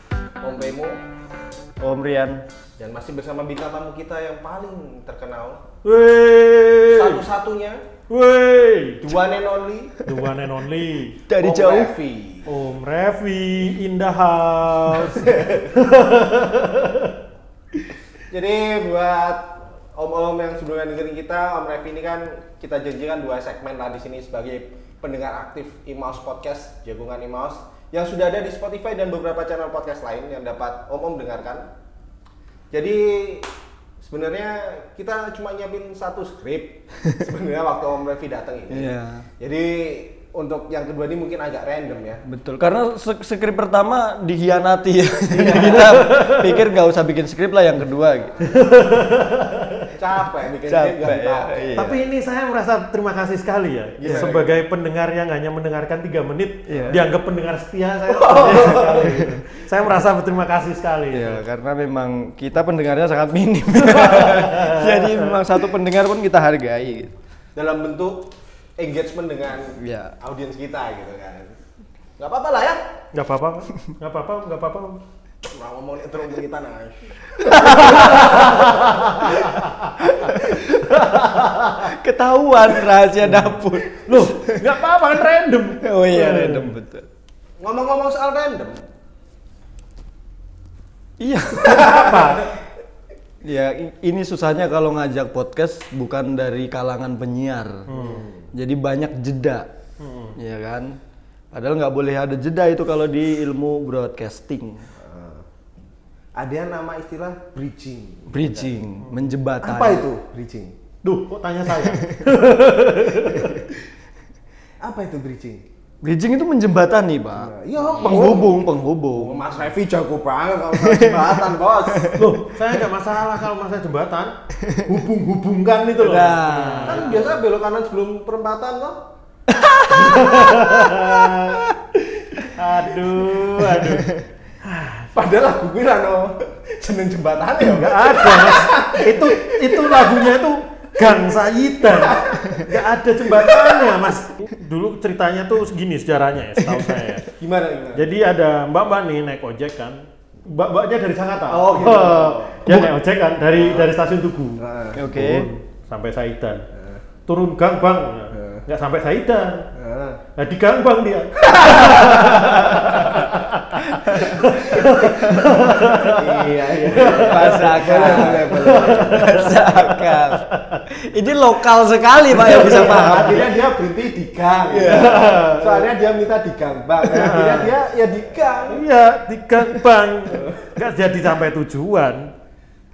Om Remo Om Rian. dan masih bersama bintang tamu kita yang paling terkenal Wey, satu-satunya wey. dua and only The one and only Dari Om jauh. Revi. Om Revi in the house. Jadi buat om-om yang sebelumnya dengerin kita, Om Revi ini kan kita janjikan dua segmen lah di sini sebagai pendengar aktif Imaus Podcast Jagungan Imaus yang sudah ada di Spotify dan beberapa channel podcast lain yang dapat om-om dengarkan. Jadi sebenarnya kita cuma nyiapin satu skrip sebenarnya waktu Om Revi datang ini. Iya. Jadi untuk yang kedua ini mungkin agak random ya. Betul, karena se- skrip pertama dikhianati ya. Jadi kita pikir nggak usah bikin skrip lah yang kedua. gitu. Capek bikin skrip nggak Capek ya, dipakai. iya. Tapi ini saya merasa terima kasih sekali ya. Iya. Sebagai pendengar yang hanya mendengarkan tiga menit, Iya. Oh. dianggap pendengar setia saya. terima kasih sekali. saya merasa berterima kasih sekali. Iya, karena memang kita pendengarnya sangat minim. Jadi memang satu pendengar pun kita hargai. Gitu. dalam bentuk engagement dengan Ya. Iya. audiens kita gitu kan nggak apa-apa lah ya Gak apa-apa, Pak. gak apa-apa, gak apa-apa. Om. mau ngomong terus kita nah Ketahuan rahasia dapur. Loh, gak apa-apa kan random. Oh iya, random betul. ngomong-ngomong soal random Iya. Apa? Ya, i- ini susahnya kalau ngajak podcast bukan dari kalangan penyiar. Jadi banyak jeda, Iya kan? Padahal nggak boleh ada jeda itu kalau di ilmu broadcasting, ada nama istilah bridging bridging, menjebatani. apa itu bridging Duh, kok tanya saya? apa itu bridging Bridging itu menjembatani, Pak. Iya, penghubung, penghubung. Oh, Mas Revi jago banget kalau soal jembatan bos Loh, saya gak masalah kalau masalah jembatan. Hubung-hubungkan itu loh. Nah, kan biasa belok kanan sebelum perempatan loh Aduh, aduh. padahal aku kira no jeneng jembatan ya Gak ada mas. itu itu lagunya itu Gang Sayida. Gak ada jembatannya mas. Dulu ceritanya tuh gini sejarahnya ya, setahu saya. gimana gimana Jadi ada mbak-mbak nih naik ojek kan. Mbak-mbaknya dari Sangatta. Oh, gitu. Dia naik ojek kan dari dari stasiun Tugu. Nah, oke. Turun sampai Saidan. Turun gang bang. Nggak sampai Saidan. nah. Nah, di gang bang dia. iya iya Bahasa akal. Boleh, boleh, boleh. Bahasa akal. Ini lokal sekali, Pak, yang bisa Iya. paham. Iya. Akhirnya dia berhenti di gang. Soalnya dia minta di gang bang. Akhirnya dia ya di gang. Iya, di gang bang. Nggak jadi sampai tujuan.